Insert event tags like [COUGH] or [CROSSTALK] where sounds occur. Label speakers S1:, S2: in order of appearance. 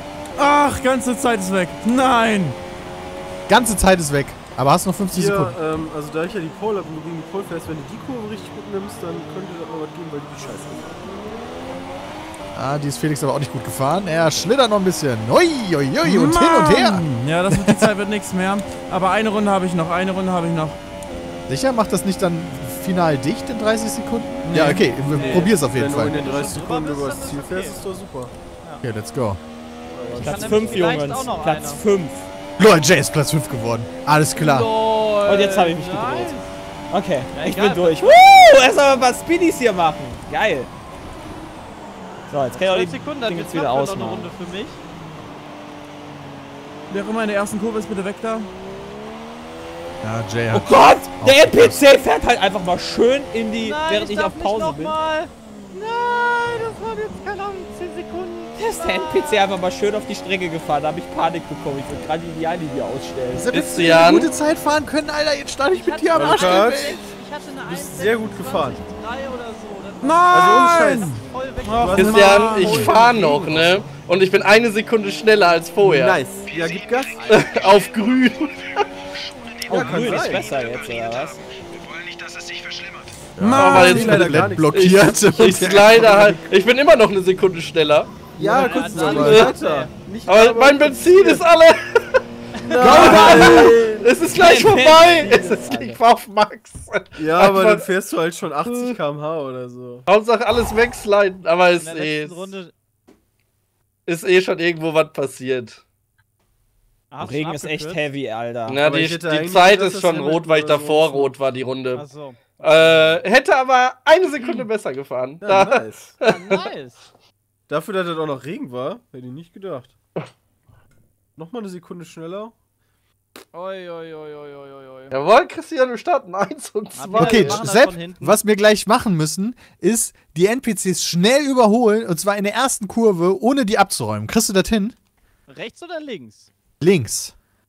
S1: Ach, ganze Zeit ist weg. Nein!
S2: Ganze Zeit ist weg. Aber hast noch 50
S3: Hier,
S2: Sekunden.
S3: ähm, also da ich ja die Pole habe und du gegen die Pole fährst, wenn du die Kurve richtig gut nimmst, dann könnte das noch was geben, weil die scheiße ist.
S2: Ah, die ist Felix aber auch nicht gut gefahren. Er schlittert noch ein bisschen. Ui, ui, ui, und hin und her.
S1: Mann! Ja, das mit die Zeit wird nichts mehr. Aber eine Runde habe ich noch. Eine Runde habe ich noch.
S2: Sicher, macht das nicht dann final dicht in 30 Sekunden?
S1: Nee.
S2: Ja, okay,
S4: Nee.
S2: probier's auf jeden
S3: Wenn du in
S2: Fall.
S3: den 30 Sekunden über das Ziel
S4: okay.
S3: fährst, ist doch super.
S2: Okay, let's go.
S4: Ich
S5: Platz
S4: kann
S5: 5,
S4: nämlich vielleicht
S5: Jungs. Platz
S4: einer.
S5: 5.
S2: Lol, Jay ist Platz 5 geworden. Alles klar.
S4: Lol,
S5: Und jetzt habe ich mich gedreht. Okay,
S4: Ja,
S5: ich
S4: egal,
S5: bin durch. [LAUGHS] Woo! Erst mal ein paar Speedies hier machen. Geil. So, jetzt kann ich auch
S4: 12
S5: die
S4: Sekunden, dann
S5: Dinge
S4: wird's
S5: jetzt wieder
S4: noch eine
S5: ausmachen.
S4: Runde für mich.
S1: Wer auch immer in der ersten Kurve ist, bitte weg da.
S2: Ja, Jay
S5: Oh. Gott! Der NPC fährt halt einfach mal schön in die,
S4: Nein,
S5: während
S4: ich
S5: ich, auf Pause
S4: nicht
S5: bin.
S4: Nochmal. Nein, das waren jetzt keine Ahnung, 10 Sekunden.
S5: Da ist der NPC einfach mal schön auf die Strecke gefahren. Da habe ich Panik bekommen. Ich würde gerade die Ideallinie ausstellen.
S2: Sepp,
S6: Bist
S2: hättest
S6: du,
S2: eine gute Zeit fahren können, Alter. Jetzt starte ich mit dir am Arsch.
S4: Ich hatte eine
S3: bist sehr gut gefahren.
S4: 3 oder so. Das
S1: Nein!
S3: Also
S6: Christian,
S1: Mann.
S6: ich fahre noch, ne? Und ich bin eine Sekunde schneller als vorher.
S3: Nice. Ja, gib Gas. [LAUGHS]
S6: Auf grün.
S5: Oh,
S3: Ja,
S5: grün ist besser jetzt, oder was?
S7: Wir wollen nicht, dass es sich verschlimmert.
S6: Aber jetzt
S3: ich leider gar
S2: blockiert.
S6: Ich, ich slide halt. Ich bin immer noch eine Sekunde schneller.
S3: Ja,
S4: Ja,
S3: kurz
S4: dann-
S3: mal weiter. Nicht
S6: Aber mein Benzin ist alle.
S3: Nein.
S6: Es ist gleich vorbei. Es
S5: ist
S6: ist
S5: alle.
S6: ich war auf Max.
S3: Ja, aber dann fährst du halt schon 80 km/h oder so.
S6: Hauptsache alles wegsliden. Aber ist eh,
S4: Runde.
S6: ist eh schon irgendwo was passiert.
S4: Du
S5: Regen ist echt heavy, Alter.
S6: Na,
S3: Aber
S6: die, die Zeit ist schon rot, weil ich
S3: so
S6: davor
S3: ist.
S6: rot war, die Runde.
S4: Achso.
S6: Äh, hätte aber eine Sekunde besser gefahren.
S3: Ja,
S6: Da, [LAUGHS]
S3: nice.
S4: Ja, nice.
S3: Dafür, dass das auch noch Regen war, hätte ich nicht gedacht. Nochmal eine Sekunde schneller.
S4: Oi, oi, oi, oi, oi, oi.
S6: Jawohl, Christian, wir starten 1 und 2.
S4: wir
S2: Okay, Sepp, was wir gleich machen müssen, ist die NPCs schnell überholen und zwar in der ersten Kurve, ohne die abzuräumen. Kriegst du das hin?
S4: Rechts oder links?
S2: Links.